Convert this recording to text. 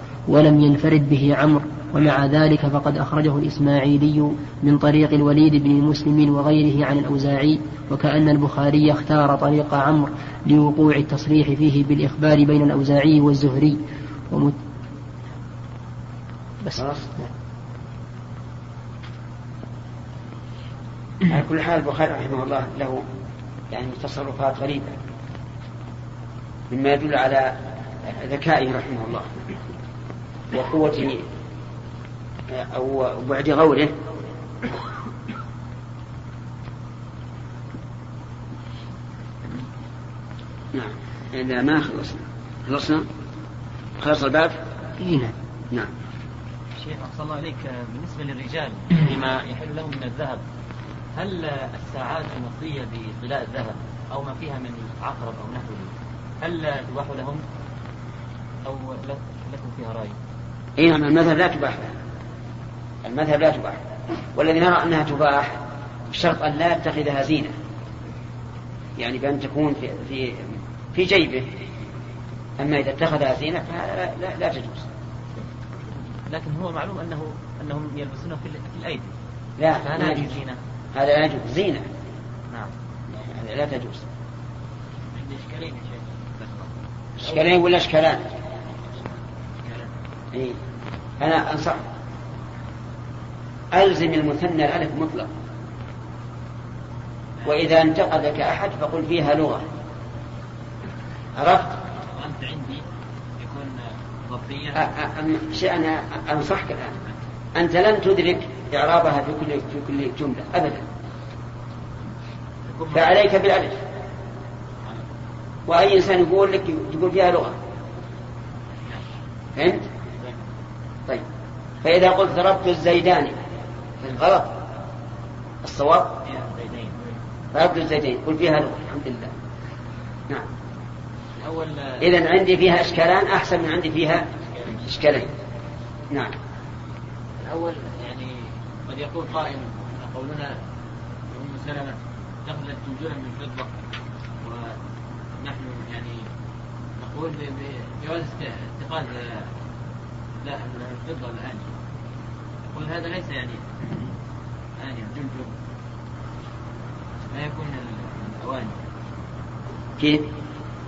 ولم ينفرد به عمرو ومع ذلك فقد أخرجه الإسماعيلي من طريق الوليد بن مسلم وغيره عن الأوزاعي وكأن البخاري اختار طريق عمرو لوقوع التصريح فيه بالإخبار بين الأوزاعي والزهري. ومت... بس. على كل حال البخاري رحمه الله له يعني تصرفات غريبة. مما يدل على ذكائه رحمه الله وقوة أو بعد غوره. نعم. إذا ما خلصنا. خلصنا؟ خلص الباب؟ نعم نعم. شيخ أحسن الله عليك بالنسبة للرجال لما يحل لهم من الذهب هل الساعات المطية بطلاء الذهب أو ما فيها من عقرب أو نحوه هل تباح لهم أو لكم فيها رأي؟ اي نعم المذهب لا تباح. المذهب لا تباح. والذي نرى أنها تباح بشرط أن لا يتخذها زينة. يعني بأن تكون في في في جيبه. أما إذا اتخذها زينة فهذا لا, لا تجوز. لكن هو معلوم أنه أنهم يلبسونه في, الأيدي. لا لا يجوز يجوز. زينة؟ هذا لا يجوز. زينة. نعم. هذا لا تجوز. إشكالين إشكالين ولا اشكالان؟ إيه؟ أنا أنصح. ألزم المثنى الألف مطلق. وإذا انتقدك أحد فقل فيها لغة. عرفت؟ وأنت عندي يكون ضبطيا أ- أ- شيء أنا أنصحك الآن. أنت لن تدرك إعرابها في كل في كل جملة ابدا. يكون فعليك بالألف. وأي إنسان يقول لك تقول فيها لغة. فهمت؟ طيب. فإذا قلت ضربت الزيداني غلط الصواب؟ ضربت الزيدين قل فيها لغة الحمد لله. نعم. الأول اذا عندي فيها إشكالان أحسن من عندي فيها إشكالين. نعم. الأول يعني قد يقول قائل قولنا أم سلمة دخلت وجوها من فضة ونحن يعني نقول بجواز اتخاذ لا الفضة الآن. يقول هذا ليس يعني آنية جلجل لا يكون ال- الأواني كيف؟